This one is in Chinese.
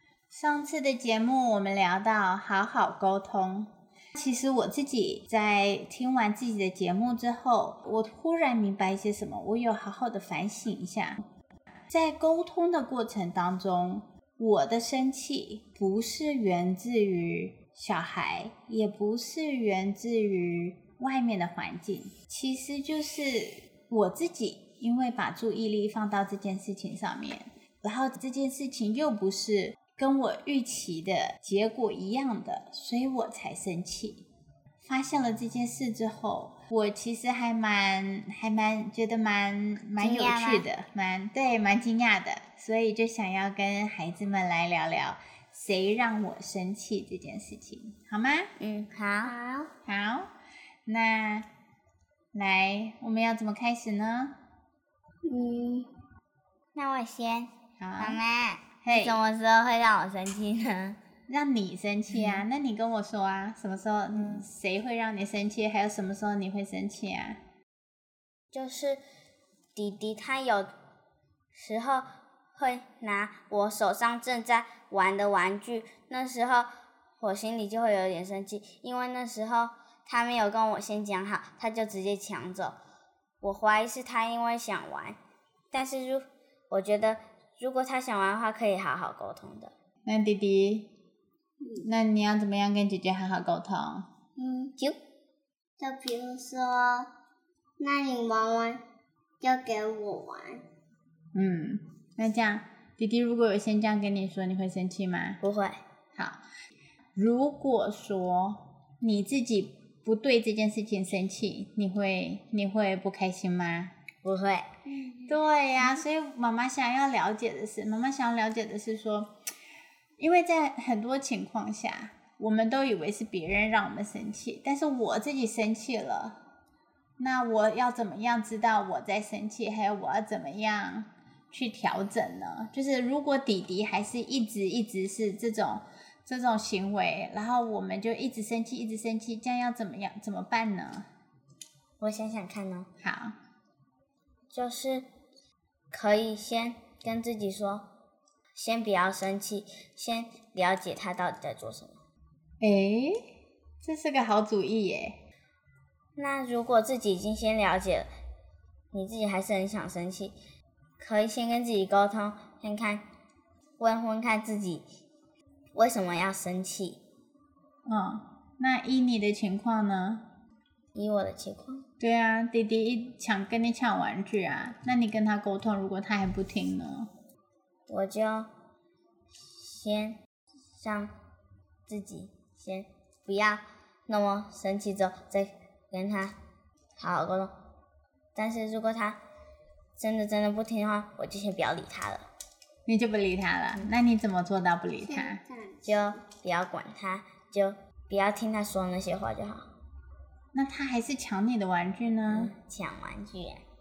上次的节目我们聊到好好沟通，其实我自己在听完自己的节目之后，我忽然明白一些什么，我有好好的反省一下。在沟通的过程当中，我的生气不是源自于小孩，也不是源自于外面的环境，其实就是我自己，因为把注意力放到这件事情上面，然后这件事情又不是跟我预期的结果一样的，所以我才生气。发现了这件事之后，我其实还蛮还蛮觉得蛮蛮有趣的，蛮对蛮惊讶的，所以就想要跟孩子们来聊聊谁让我生气这件事情，好吗？嗯，好，好，那来我们要怎么开始呢？嗯，那我先，妈好，妈，嘿你什么时候会让我生气呢？让你生气啊？那你跟我说啊，什么时候谁会让你生气？还有什么时候你会生气啊？就是弟弟他有时候会拿我手上正在玩的玩具，那时候我心里就会有点生气，因为那时候他没有跟我先讲好，他就直接抢走。我怀疑是他因为想玩，但是如我觉得如果他想玩的话，可以好好沟通的。那弟弟，那你要怎么样跟姐姐好好沟通？嗯，啾就比如说，那你玩完就给我玩，嗯，那这样，弟弟如果有先这样跟你说，你会生气吗？不会，好，如果说你自己不对这件事情生气，你会你会不开心吗？不会。对呀、所以妈妈想要了解的是，妈妈想要了解的是说，因为在很多情况下，我们都以为是别人让我们生气，但是我自己生气了，那我要怎么样知道我在生气，还有我要怎么样去调整呢？就是如果弟弟还是一直一直是这种这种行为，然后我们就一直生气，一直生气，这样要怎么样怎么办呢？我想想看呢，好，就是可以先跟自己说，先不要生气，先了解他到底在做什么。诶，这是个好主意耶。那如果自己已经先了解了，你自己还是很想生气，可以先跟自己沟通，看看问问看自己为什么要生气。嗯，那依你的情况呢？以我的情况，对啊，弟弟一抢跟你抢玩具啊，那你跟他沟通，如果他还不听呢？我就先让自己先不要那么生气，之后再跟他好好沟通。但是如果他真的真的不听的话，我就先不要理他了，你就不理他了？那你怎么做到不理现他在？就不要管他，就不要听他说那些话就好。那他还是抢你的玩具呢？嗯，抢玩具耶，